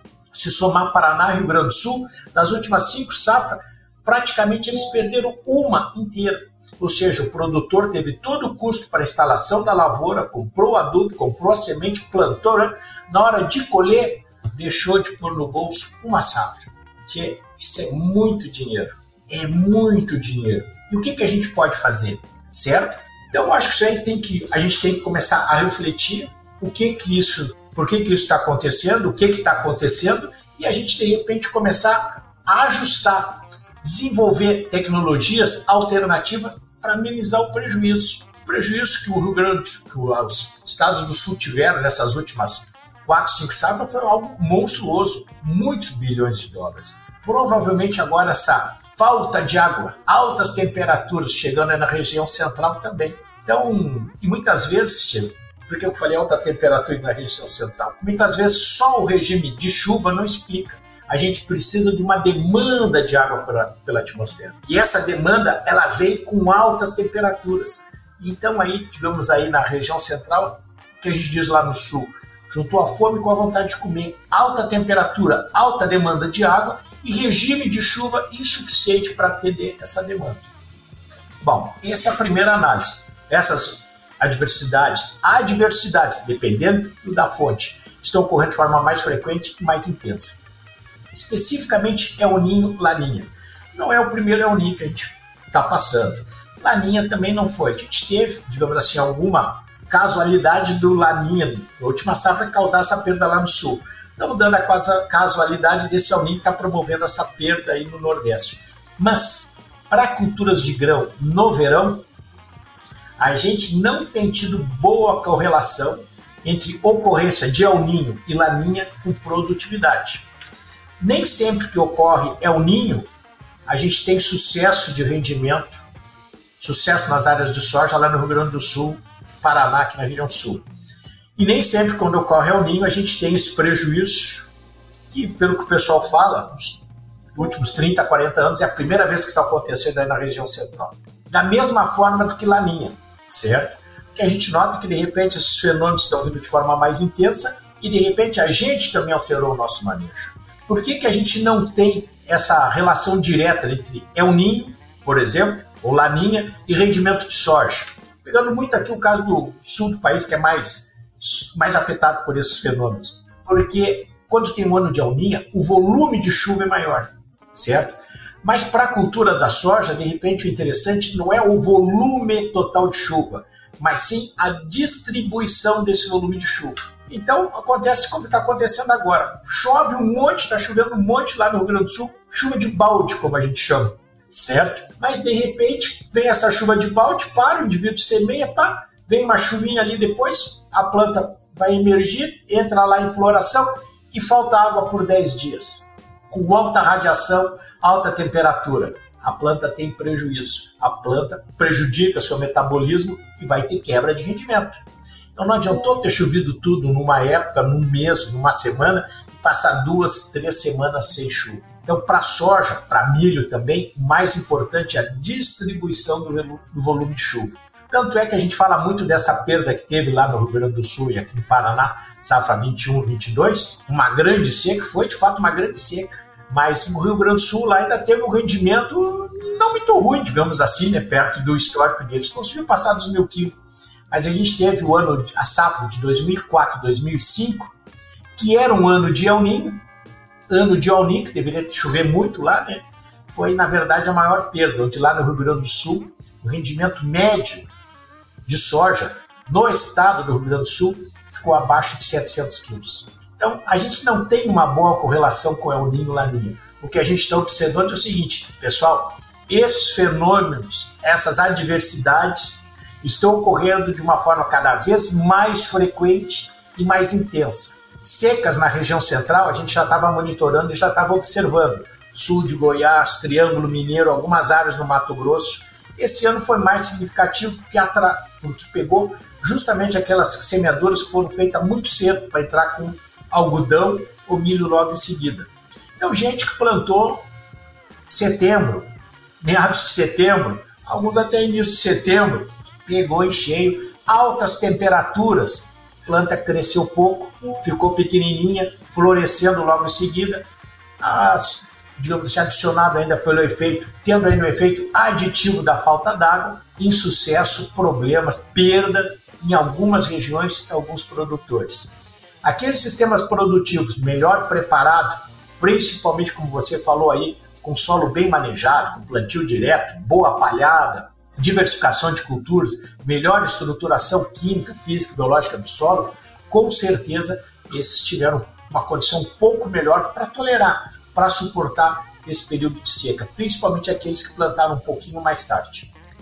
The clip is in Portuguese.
se somar Paraná e Rio Grande do Sul, das últimas cinco safras, praticamente eles perderam uma inteira. Ou seja, o produtor teve todo o custo para a instalação da lavoura, comprou adubo, comprou a semente, plantou, né? na hora de colher, deixou de pôr no bolso uma safra. Tchê, isso é muito dinheiro. É muito dinheiro. E o que, que a gente pode fazer? Certo? Então, acho que isso aí tem que, a gente tem que começar a refletir o que que isso, por que que isso está acontecendo, o que está acontecendo, e a gente, de repente, começar a ajustar, desenvolver tecnologias alternativas para amenizar o prejuízo. O prejuízo que o Rio Grande, que os estados do Sul tiveram nessas últimas 4, 5 safras foi algo monstruoso, muitos bilhões de dólares. Provavelmente agora essa falta de água, altas temperaturas chegando na região central também. Então, e muitas vezes, porque eu falei alta temperatura na região central, muitas vezes só o regime de chuva não explica. A gente precisa de uma demanda de água pela, pela atmosfera. E essa demanda, ela vem com altas temperaturas. Então aí, digamos aí na região central, que a gente diz lá no sul, juntou a fome com a vontade de comer, alta temperatura, alta demanda de água e regime de chuva insuficiente para atender essa demanda. Bom, essa é a primeira análise. Essas adversidades, adversidades, dependendo da fonte, estão ocorrendo de forma mais frequente e mais intensa. Especificamente é o ninho laninha. Não é o primeiro é o ninho que a gente está passando. Laninha também não foi. A gente teve, digamos assim, alguma casualidade do Laninha, a última safra, causar essa perda lá no sul. Estamos dando a casualidade desse El Niño que está promovendo essa perda aí no Nordeste. Mas, para culturas de grão no verão, a gente não tem tido boa correlação entre ocorrência de El Ninho e Laninha com produtividade. Nem sempre que ocorre El Ninho, a gente tem sucesso de rendimento, sucesso nas áreas de soja lá no Rio Grande do Sul, Paraná, aqui na região sul. E nem sempre quando ocorre El Ninho a gente tem esse prejuízo, que pelo que o pessoal fala, nos últimos 30, 40 anos é a primeira vez que está acontecendo aí na região central. Da mesma forma do que Laninha, certo? Que a gente nota que de repente esses fenômenos estão vindo de forma mais intensa e de repente a gente também alterou o nosso manejo. Por que, que a gente não tem essa relação direta entre El Ninho, por exemplo, ou Laninha, e rendimento de soja? Pegando muito aqui o caso do sul do país, que é mais, mais afetado por esses fenômenos. Porque quando tem um ano de El Ninha, o volume de chuva é maior, certo? Mas para a cultura da soja, de repente, o interessante não é o volume total de chuva, mas sim a distribuição desse volume de chuva. Então acontece como está acontecendo agora. Chove um monte, está chovendo um monte lá no Rio Grande do Sul, chuva de balde, como a gente chama, certo? Mas de repente vem essa chuva de balde, para, o indivíduo semeia, pá, vem uma chuvinha ali depois, a planta vai emergir, entra lá em floração e falta água por 10 dias. Com alta radiação, alta temperatura. A planta tem prejuízo. A planta prejudica seu metabolismo e vai ter quebra de rendimento. Então não adiantou ter chovido tudo numa época, num mês, numa semana, e passar duas, três semanas sem chuva. Então, para soja, para milho também, o mais importante é a distribuição do, volume de chuva. Tanto é que a gente fala muito dessa perda que teve lá no Rio Grande do Sul e aqui no Paraná, safra 21, 22, uma grande seca, foi de fato uma grande seca. Mas o Rio Grande do Sul lá ainda teve um rendimento não muito ruim, digamos assim, né, perto do histórico deles. Conseguiu passar dos mil quilos mas a gente teve o ano, a safra de 2004, 2005, que era um ano de El Niño, ano de El Niño, que deveria chover muito lá, né? Foi, na verdade, a maior perda, onde lá no Rio Grande do Sul, o rendimento médio de soja no estado do Rio Grande do Sul ficou abaixo de 700 quilos. Então, a gente não tem uma boa correlação com Niño e Laninha. O que a gente está observando é o seguinte, pessoal, esses fenômenos, essas adversidades estão ocorrendo de uma forma cada vez mais frequente e mais intensa. Secas na região central, a gente já estava monitorando e já estava observando. Sul de Goiás, Triângulo Mineiro, algumas áreas no Mato Grosso. Esse ano foi mais significativo porque, atra... porque pegou justamente aquelas semeaduras que foram feitas muito cedo para entrar com algodão ou milho logo em seguida. Então, gente que plantou setembro, meados de setembro, alguns até início de setembro, pegou em cheio, altas temperaturas, planta cresceu pouco, ficou pequenininha, florescendo logo em seguida, as, digamos assim, adicionado ainda pelo efeito, tendo ainda o efeito aditivo da falta d'água, insucesso, problemas, perdas em algumas regiões e alguns produtores. Aqueles sistemas produtivos melhor preparados, principalmente como você falou aí, com solo bem manejado, com plantio direto, boa palhada, diversificação de culturas, melhor estruturação química, física e biológica do solo, com certeza esses tiveram uma condição um pouco melhor para tolerar, para suportar esse período de seca, principalmente aqueles que plantaram um pouquinho mais tarde.